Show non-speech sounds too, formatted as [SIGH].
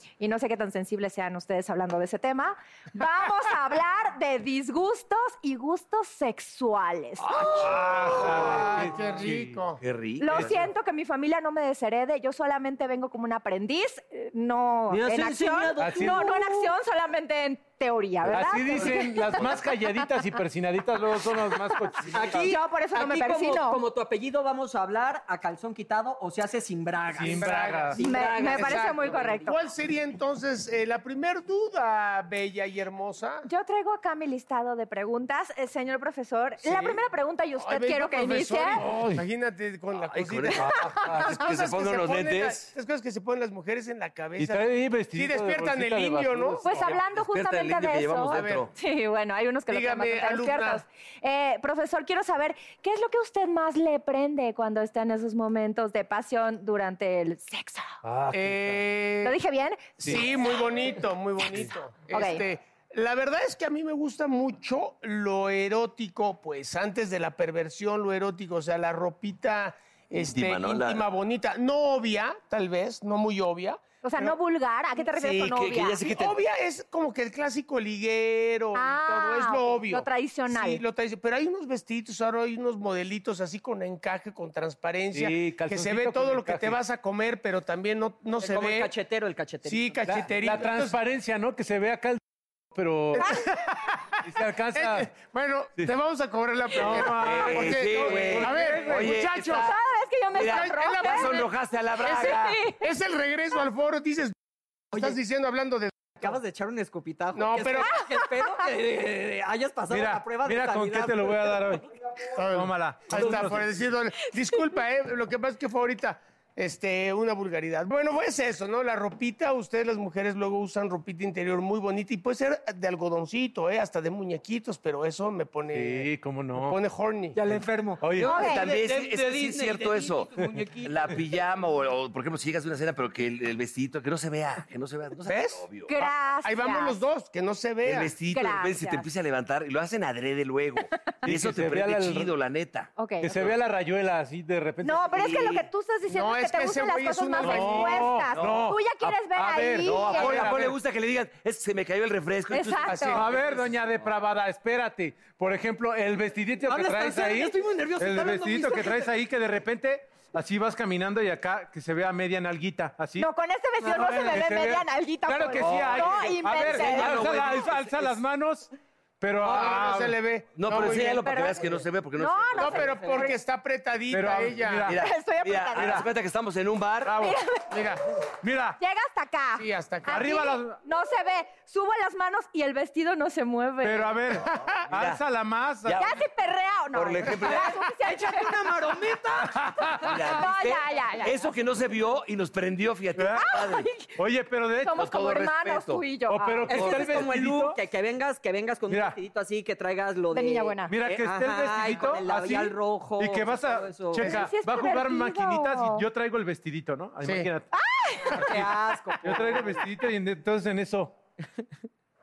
y no sé qué tan sensibles sean ustedes hablando de ese tema. Vamos a hablar de disgustos y gustos sexuales. Ah, Ah, ¡Ay, Ah, qué rico! Qué rico. Lo siento que mi familia no me desherede, yo solamente vengo como un aprendiz, eh, no Ni has en acción, enseñado. Así- no, no en acción, solamente en teoría, ¿verdad? Así dicen, las más calladitas y persinaditas luego son las más cochinitas. Aquí, Yo por eso no me aquí como- persino. Como, tu apellido vamos a hablar a calzón quitado o se hace sin bragas. Sin bragas. Me- bragas, me parece exacto. muy correcto. ¿Cuál sería entonces eh, la primer duda, bella y hermosa? Yo traigo acá mi listado de preguntas, eh, señor profesor. Sí. La primera pregunta y Ay, usted ven, quiero que profesor, inicie. y- Imagínate con la Ay, con [LAUGHS] cosita. Ah, Esas eso. Es que se cosas pongan se los ponen la- lentes. Esas cosas que se ponen las mujeres en la cabeza. Y trae ahí Sí, vestidito de despiertan el bolsita de niño, ¿no? basura. Pues hablando Despierta el justamente indio que de llevamos eso. dentro. [LAUGHS] Sí, bueno, hay unos que Dígame, lo tienen bastante alumna. despiertos. Eh, profesor, quiero saber, ¿qué es lo que usted más le prende cuando está en esos momentos de pasión durante el sexo? Ah, Eh, ¿Lo dije bien? Sí, muy bonito, muy bonito. [LAUGHS] Ok. Este, la verdad es que a mí me gusta mucho lo erótico, pues antes de la perversión, lo erótico, o sea, la ropita este, Íntima, íntima, ¿no? La- bonita, no obvia, tal vez, no muy obvia. O sea, no vulgar. ¿A qué te refieres Sí, con que- que obvia? ya sé que te- Obvia es como que el clásico liguero Ah, y todo, es lo ok, obvio. lo tradicional. Sí, lo tradicional. Pero hay unos vestiditos, ahora hay unos modelitos así con encaje, con transparencia, Sí, que se calzoncito ve con todo lo que encaje. te vas a comer, pero también no, no se como ve. el cachetero, el cachetero. Sí, la- cacheterito. La, transparencia, ¿no? Que se ve acá el... [LAUGHS] Pero... y se alcanza... Eh, eh, Bueno, te vamos a cobrar la primera. Ah, mames, Porque, sí, no, güey. a ver, Oye, muchachos, está- Cada vez que yo me Mira, sonrojo- es la ya sonrojaste a la braga. es el regreso al foro, dices, estás diciendo hablando de Acabas de echar un escupitajo. No, que pero- espero- que espero que eh, hayas pasado la Mira, prueba de mira con qué calidad. te lo voy a dar hoy. Ay, Tómala. Ahí está, por decir, doble. Disculpa, eh, lo que pasa es que fue ahorita este, una vulgaridad. Bueno, pues eso, ¿no? La ropita, ustedes las mujeres luego usan ropita interior muy bonita y puede ser de algodoncito, ¿eh? Hasta de muñequitos, pero eso me pone... Sí, cómo me no. pone horny. Ya le enfermo. Oye, Ok. Pero También De- es, de- es de que sí es Disney, cierto de eso. Disney, tu muñequito. La pijama o, o, por ejemplo, si llegas a una cena, pero que el, el vestidito, que no se vea, que no se vea. No sea ¿Ves? tan obvio. Gracias. Ahí vamos los dos, que no se El vea. vestidito, de repente se te Gracias. empieza a levantar y lo hacen adrede luego. Y Sí, eso que te se vea prende la- chido, la neta. Ok, que ok. se vea la rayuela así de repente. No, pero es que lo que tú estás diciendo No, es que es te que ese gustan las güey es cosas una más No, expuestas. no. Tú ya quieres A- ver a ahí. ver, no, A A Paul, ver, a a Paul le ver. gusta que le digan, es que se me cayó el refresco. Entonces, Exacto. así, A ver, doña depravada, espérate. Por ejemplo, el vestidito que Hablas tan traes serio ahí. que estoy muy nervioso, El está hablando vestidito muy que serio. traes ahí que de repente así vas caminando y acá que se vea media nalguita, así. No, con este vestido no, Ah, se me que ve media vea. nalguita. Claro Paul. que sí hay. No a ver, inventes. ya no, alza, güey, la- no, alza- es- alza las manos, pero... No, ah, no se le ve. No, muy pero bien. enséñalo para que Pero- veas que no se ve, porque no, No, se ve. no No, se pero ve. porque está apretadita [LAUGHS] Pero, ella. Mira, mira. Estoy mira, apretada. haz de cuenta que estamos en un bar. bravo. Mira, Llega hasta acá. Sí, hasta acá. Aquí Arriba las- No se ve. Subo las manos y el vestido no se mueve. pero a ver, [LAUGHS] alza la más. Ya. Ya si perrea o no. [LAUGHS] Por ejemplo- Ya, suficiente. ¡Una marometa! [LAUGHS] Mira, No, ¿viste? ya, ya, ya. Eso que no se vio y nos prendió, fíjate. ¿Verdad? Padre. Ah. Oye, pero de hecho... Somos todo como hermanos respeto. tú y yo. Oh, pero- Ah, Es que Por es como el vestidito. look, que, que vengas, que vengas con Mira. un vestidito así, que traigas lo de... Eh, De niña buena. Mira, que esté el Ajá, y vestidito con el así labial rojo. y que vas todo a... eso. Checa, Pero sí es va a jugar pervertido. maquinitas y yo traigo el vestidito, ¿no? Ah, Sí. Imagínate. Qué asco. Yo traigo el vestidito y en- entonces en eso...